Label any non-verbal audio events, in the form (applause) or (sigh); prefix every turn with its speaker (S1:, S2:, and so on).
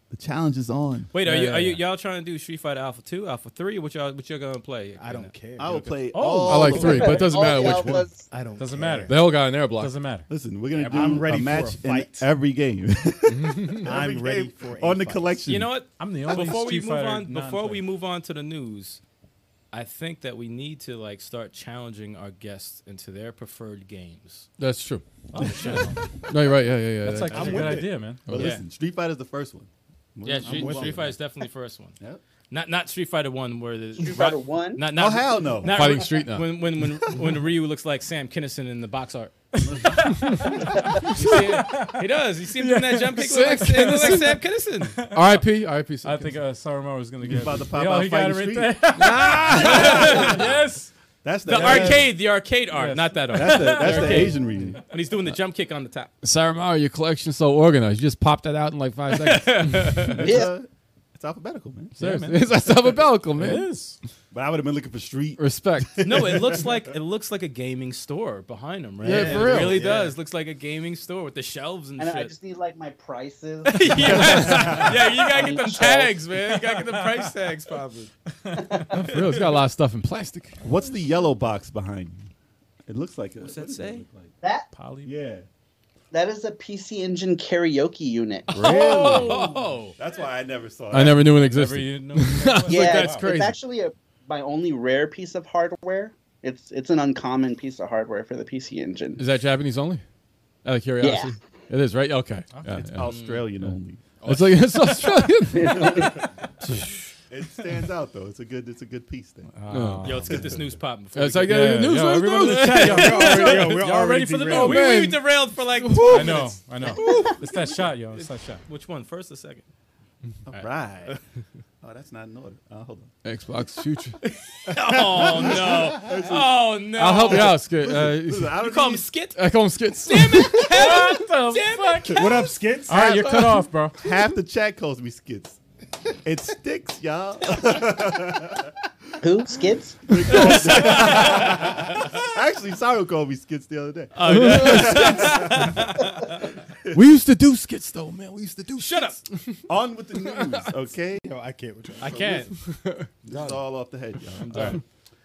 S1: The challenge is on.
S2: Wait, are
S3: Yeah,
S2: you
S3: yeah,
S2: are you
S3: yeah.
S2: y'all trying to do Street Fighter Alpha Two, Alpha Three? What y'all what y'all gonna play?
S4: I don't care.
S1: I will play. Oh,
S5: I like (laughs) three, but it doesn't
S6: All
S5: matter
S6: the
S5: which one. (laughs)
S6: alphas.
S4: I don't.
S3: Doesn't
S4: care.
S3: matter.
S5: They all got an air block.
S3: Doesn't matter.
S1: Listen, we're gonna do
S4: I'm ready
S1: a
S4: for
S1: match
S4: a fight.
S1: in every game.
S4: I'm ready
S1: Game
S4: for a
S1: (laughs) on the
S4: fight.
S1: collection.
S2: You know what?
S3: I'm the only
S2: before we
S3: Street
S2: move
S3: Fighter
S2: on before
S3: non-player.
S2: we move on to the news, I think that we need to like start challenging our guests into their preferred games.
S5: That's true.
S3: Oh shit.
S5: (laughs) No, you're right. Yeah, yeah, yeah.
S3: That's like a
S4: with
S3: good
S4: it.
S3: idea, man.
S1: But
S2: Yeah.
S1: listen, Street Fighter's the first one.
S2: Yeah,
S1: I'm
S2: Street,
S1: with
S2: Street
S1: it.
S2: Fighter's definitely the first one.
S1: Yep.
S2: Not not Street Fighter One where the
S6: Street Fighter One.
S2: Not,
S1: Oh
S2: not
S1: hell no!
S2: Not
S5: Fighting Street now.
S2: When when (laughs) when when Ryu looks like Sam Kinison in the box (laughs) art. You see it? he does. He seems in that jump kick look like, Sam, look like Sam Kinison.
S5: R.I.P. R.I.P.
S3: I uh, (laughs) think uh, Saramaru was gonna get
S1: about
S3: it.
S1: to pop
S3: Yo,
S1: out
S3: he got it
S2: (laughs)
S1: fighting
S3: right there. (laughs) yes.
S1: That's the,
S2: The
S1: that's-
S2: arcade, the arcade art, not that art.
S1: That's the, that's the
S2: arcade. (laughs)
S1: Asian reason.
S2: And he's doing the jump kick on the top.
S5: Saramaru, your collection's so organized. You just pop that out in like five seconds.
S1: It's, uh, it's alphabetical, man.
S5: Seriously. (laughs) That's alphabetical, man.
S3: It is.
S1: But I would have been looking for street.
S5: Respect.
S2: No, it looks like it looks like a gaming store behind him, right?
S5: Yeah, for real.
S2: It really does. Looks like a gaming store with the shelves and,
S6: And I
S2: shit. (laughs)
S6: just need like
S5: (laughs)
S6: my prices.
S2: yeah. yeah, you gotta get them tags, man. You gotta get the price tags popping.
S5: For real. It's got a lot of stuff in plastic.
S1: What's the yellow box behind you? It looks like a. What's
S2: that say?
S6: that
S3: Poly.
S1: Yeah.
S6: that is a PC Engine
S5: (laughs)
S6: karaoke unit.
S1: Really?
S2: Oh,
S1: That's why I never saw
S5: I never knew it
S3: Ever
S5: existed.
S3: you know that was?
S6: yeah,
S5: that's
S6: it's,
S5: crazy.
S6: it's actually a, my only rare piece of hardware. It's it's an uncommon piece of hardware for the PC Engine.
S5: Is that Japanese only? Out of curiosity. It is, right? Okay. Yeah,
S1: It's
S5: yeah.
S1: Australian only.
S5: It's like it's Australian.
S1: It stands out though. It's a good. It's a good piece thing.
S2: yo, let's get this news popping. Before
S5: It's
S2: we
S5: like
S2: get-
S5: yeah,
S3: Yeah,
S5: news.
S3: yo,
S5: news,
S3: everyone in
S5: news. Oh,
S3: the chat, yo,
S4: yo, we're
S3: Y'all ready for the
S4: derailed.
S3: news?
S2: we, we
S5: man.
S2: derailed for
S3: (laughs)
S2: like.
S3: I know, I know. It's that shot, yo. It's that shot.
S2: Which one? First or second?
S1: All right. oh, that's not in order. Uh, hold on.
S5: Xbox future.
S3: (laughs)
S2: Oh no! Oh no!
S5: I'll help you out, Skit. Uh,
S1: I
S2: You
S1: don't
S2: call him
S1: need
S2: Skit?
S5: I call him Skits.
S3: What the fuck?
S4: What up, skits?
S3: All right, you're cut off, bro.
S1: half the chat calls me skits. It sticks,
S2: (laughs)
S1: y'all.
S6: Who skits?
S1: Actually, Cyril called me skits the other day.
S2: Oh,
S1: (laughs)
S5: we used to do Skits though, man. We used to do.
S2: Shut up!
S1: On with the news, okay?
S4: Yo, I can't with you.
S2: I can't.
S1: This is all off the head, y'all. All right.